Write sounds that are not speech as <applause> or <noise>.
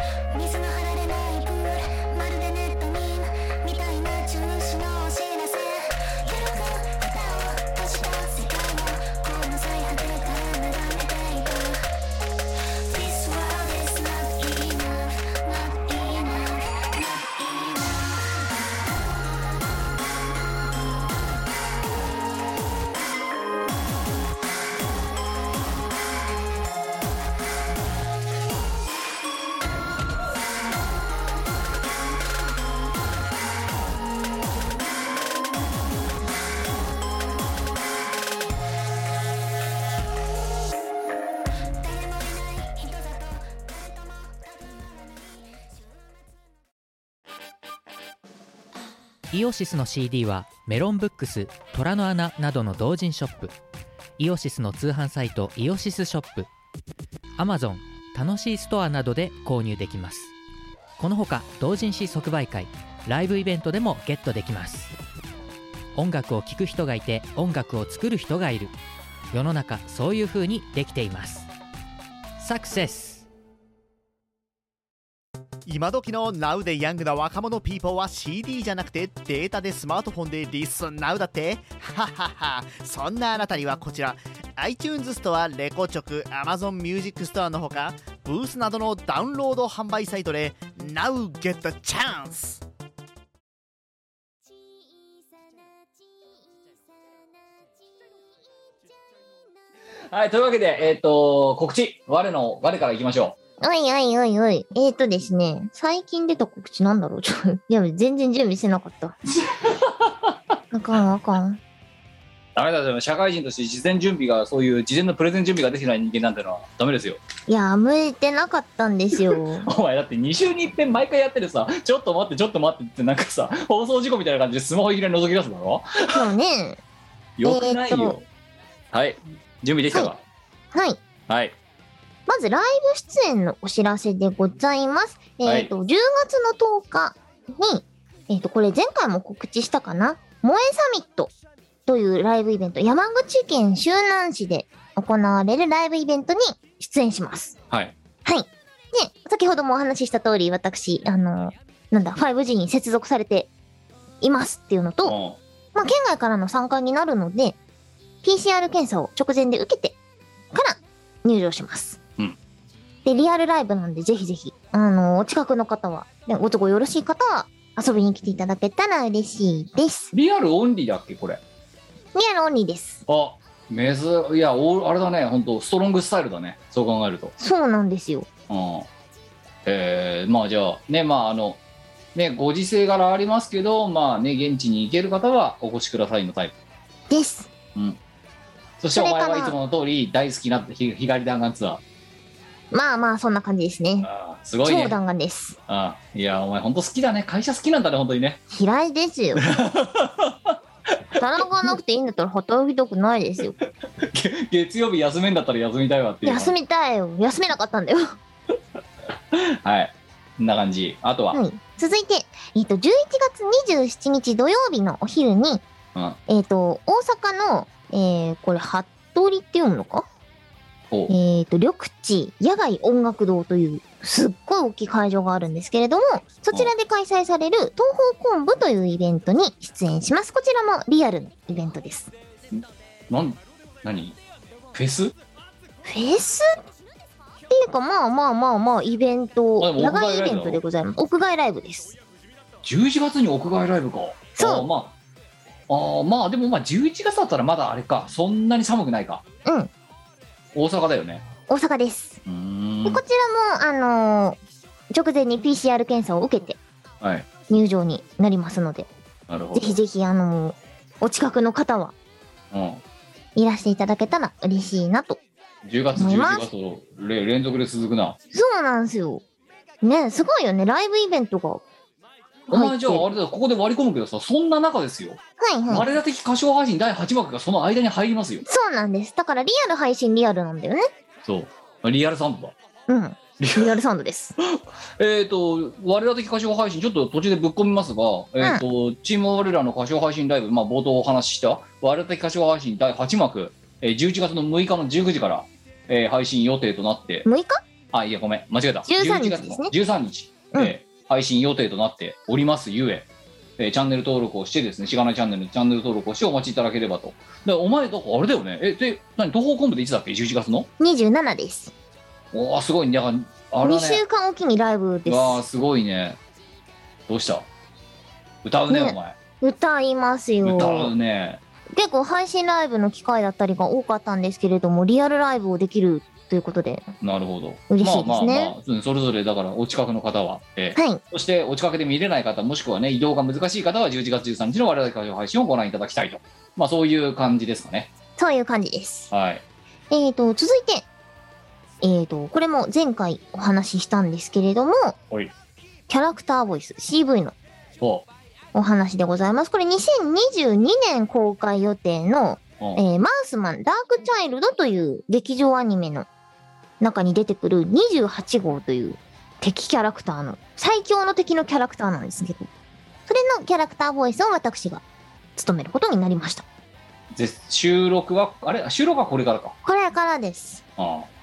水の張られないプールまるでネットミンみたいな中止のお知らせ揺らぐ蓋を閉じた世界をこの最果てから眺めていく This world is not enough not enough not enough 誰もいない人だと誰とも誰もなのにイオシスの CD はメロンブックス虎の穴などの同人ショップイオシスの通販サイトイオシスショップ Amazon 楽しいストアなどで購入できますこのほか同人誌即売会ライブイベントでもゲットできます音楽を聴く人がいて音楽を作る人がいる世の中そういう風にできていますサクセス今時の Now でヤングな若者ピーポーは CD じゃなくてデータでスマートフォンでリスン Now だってはははそんなあなたにはこちら iTunes ストア、レコチョク、Amazon Music ストアのほかブースなどのダウンロード販売サイトで Now get the chance! 小さな小さなちっちゃいのはいというわけでえっ、と告知我の我からいきましょおいおいおいおい。えーとですね、最近出た告知なんだろうちょいや、全然準備してなか <laughs> った。あかんあかん。うダメだよ社会人として事前準備がそういう事前のプレゼン準備ができてない人間なんてのはダメですよいや、向いてなかったんですよ。 <laughs> お前だって2週に一遍毎回やってるさちょっと待ってちょっと待ってってなんかさ <laughs> 放送事故みたいな感じでスマホいきなり覗き出すだろそうね。よくないよ、えーっとはい準備できたかはい。はい、まずライブ出演のお知らせでございます。はいえっ、と、10月の10日に、えっ、と、これ前回も告知したかな萌えサミットというライブイベント、山口県周南市で行われるライブイベントに出演します。はいはい。で、先ほどもお話しした通り、私、あの、なんだ、5G に接続されていますっていうのと、うまあ、県外からの参加になるので、 PCR 検査を直前で受けてから入場します。うんで、リアルライブなんで、ぜひぜひ、あの、お近くの方は、ねお都合よろしい方は、遊びに来ていただけたら嬉しいです。リアルオンリーだっけこれリアルオンリーです。あめずいやおあれだね本当ストロングスタイルだねそう考えるとそうなんですよ。うんえーまあじゃあねまああのねご時世柄ありますけどまあね現地に行ける方はお越しくださいのタイプです。そしてそおれから前はいつもの通り大好きな日日帰り弾丸ツアーまあまあ、そんな感じですね。あーすごい超ね弾丸です。あーいやお前本当好きだね会社好きなんだね本当にね <laughs> 嫌いですよ。働かなくていいんだったら働きたくないですよ。げ月曜日休めんだったら休みたいわっていう休みたいよ。休めなかったんだよ。はいこんな感じあとは、はい。続いて、えっ、と、11月27日土曜日のお昼に、うんえっ、と、大阪の、えー、これ、服部って読むのかほうえっ、と、緑地野外音楽堂という、すっごい大きい会場があるんですけれども、そちらで開催される東方昆布というイベントに出演します。こちらもリアルのイベントです。なん何フェスフェスっていうか、まあまあまあまあ、イベント、あでも野屋外外イライブベントでございます。屋外ライブです。 11月に屋外ライブかそうあーまああーまあでもまあ11月だったらまだあれかそんなに寒くないかうん大阪だよね大阪です。うーんでこちらも、あのー直前に PCR 検査を受けてはい入場になりますので、なるほぜどひぜひ、あのーお近くの方はうんいらしていただけたら嬉しいなと。 10月思います11月とれ連続で続くなそうなんですよ。ねすごいよね。ライブイベントが。お前じゃあ入あれだよここで割り込むけどさそんな中ですよ、はいはい。我ら的歌唱配信第8幕がその間に入りますよそうなんです。だからリアル配信リアルなんだよね。そうリアルサウンドだうん。リリアルサウンドです。えっ、と、我ら的歌唱配信、ちょっと途中でぶっ込みますが、えっ、と、チーム我らの歌唱配信ライブ、まあ、冒頭お話しした、我ら的歌唱配信第8幕、えー、11月の6日の19時から、えー配信予定となって、 6日あ、いや、ごめん、間違えた。 13日11月ので13日、うんえー配信予定となっておりますゆえ、えーチャンネル登録をしてですね、しがないチャンネルのチャンネル登録をしてお待ちいただければと。で、お前、だからあれだよね。え、で、何、東方昆布でいつだっけ ?11 月の27です。おー、すごい、だから、あれ2だね。週間おきにライブです。わあすごいねどうした歌うねねお前歌いますよ。歌うね結構配信ライブの機会だったりが多かったんですけれどもリアルライブをできるということでなるほど嬉しいですねまあまあまあうんそれぞれだからお近くの方は、ええはいそしてお近くで見れない方もしくはね移動が難しい方は11月13日の我々歌唱配信をご覧いただきたいとまあそういう感じですかねそういう感じですはいえーと続いてえーとこれも前回お話ししたんですけれどもはいキャラクターボイス CV のそお話でございますこれ2022年公開予定の、う、うんえーマウスマンダークチャイルドという劇場アニメの中に出てくる28号という敵キャラクターの最強の敵のキャラクターなんですけどそれのキャラクターボイスを私が務めることになりましたで収録はあれ収録はこれからかこれからですあ